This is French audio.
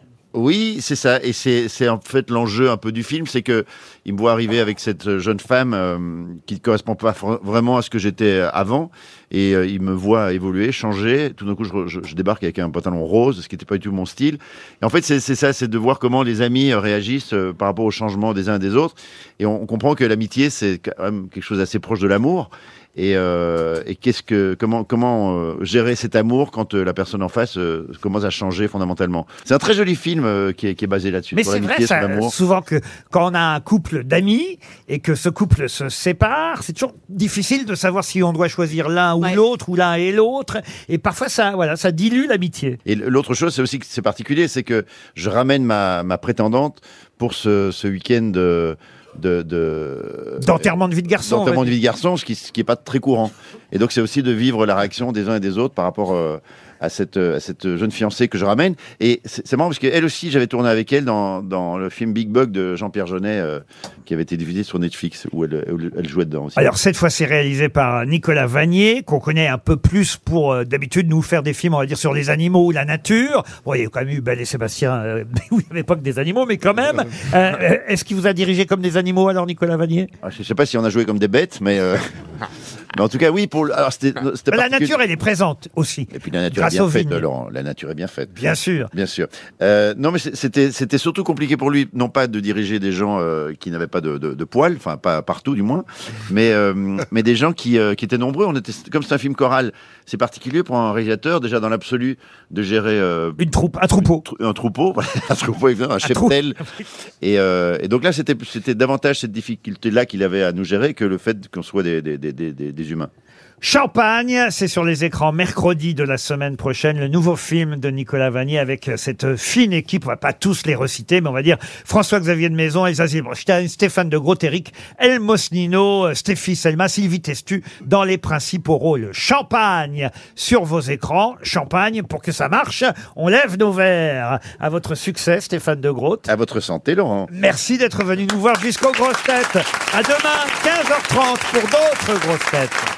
Oui, c'est ça. Et c'est c'est en fait l'enjeu un peu du film, c'est que il me voit arriver avec cette jeune femme euh, qui ne correspond pas fr- vraiment à ce que j'étais euh, avant. Et euh, il me voit évoluer, changer. Tout d'un coup, je, re- je- je débarque avec un pantalon rose, ce qui n'était pas du tout mon style. Et en fait, c'est c'est ça, c'est de voir comment les amis euh, réagissent euh, par rapport au changement des uns et des autres. Et on, on comprend que l'amitié, c'est quand même quelque chose d'assez proche de l'amour. Et, euh, et qu'est-ce que comment comment euh, gérer cet amour quand euh, la personne en face euh, commence à changer fondamentalement C'est un très joli film euh, qui, est, qui est basé là-dessus. Mais sur c'est vrai, l'amitié, sur ça, l'amour. souvent que quand on a un couple d'amis et que ce couple se sépare, c'est toujours difficile de savoir si on doit choisir l'un ou Ouais. l'autre ou l'un et l'autre. Et parfois, ça, voilà, ça dilue l'amitié. Et l'autre chose, c'est aussi que c'est particulier, c'est que je ramène ma, ma prétendante pour ce, ce week-end de de, de D'enterrement de vie de garçon. d'enterrement on va de dire. vie de garçon, ce qui ce qui est pas très courant. Et donc c'est aussi de vivre la réaction des uns et des autres par rapport euh, à cette euh, à cette jeune fiancée que je ramène. Et c'est c'est marrant parce qu'elle aussi, j'avais tourné avec elle dans dans le film Big Bug de Jean-Pierre Jeunet euh, qui avait été diffusé sur Netflix où elle elle, elle jouait dedans aussi. Alors cette fois, c'est réalisé par Nicolas Vanier, qu'on connaît un peu plus pour euh, d'habitude nous faire des films, on va dire, sur les animaux ou la nature. Bon, il y a quand même eu Belle et Sébastien, euh, oui, à l'époque des animaux, mais quand même. Euh, euh, Est-ce qu'il vous a dirigé comme des animaux alors, Nicolas Vanier Ah, Je sais pas si on a joué comme des bêtes, mais euh, mais en tout cas oui pour le- alors c'était c'était La particuli- nature, elle est présente aussi. Et puis la nature Grâce est bien aux faite, vignes. Laurent. La nature est bien faite. Bien sûr. Bien sûr. Euh, non, mais c'est- c'était c'était surtout compliqué pour lui, non pas de diriger des gens euh, qui n'avaient pas de, de, de poils, enfin pas partout du moins, mais euh, mais des gens qui euh, qui étaient nombreux. On était comme c'est un film choral, c'est particulier pour un réalisateur déjà dans l'absolu de gérer euh, Une troupe, un troupeau. trou- un troupeau, un troupeau, évidemment, un trou- cheptel. Et, euh, et donc là, c'était c'était davantage cette difficulté-là qu'il avait à nous gérer que le fait qu'on soit des des, des, des, des- des humains. Champagne, c'est sur les écrans mercredi de la semaine prochaine, le nouveau film de Nicolas Vanier avec euh, cette fine équipe, on va pas tous les reciter, mais on va dire François-Xavier de Maison, Elsa Zilberstein, Stéphane de Grotéric, Elmos Nino, euh, Stéphie Selma, Sylvie Testu, dans les principaux rôles. Champagne sur vos écrans, champagne, pour que ça marche, on lève nos verres. À votre succès, Stéphane de Grotte. À votre santé, Laurent. Merci d'être venu nous voir jusqu'aux grosses têtes. À demain, 15h30 pour d'autres grosses têtes.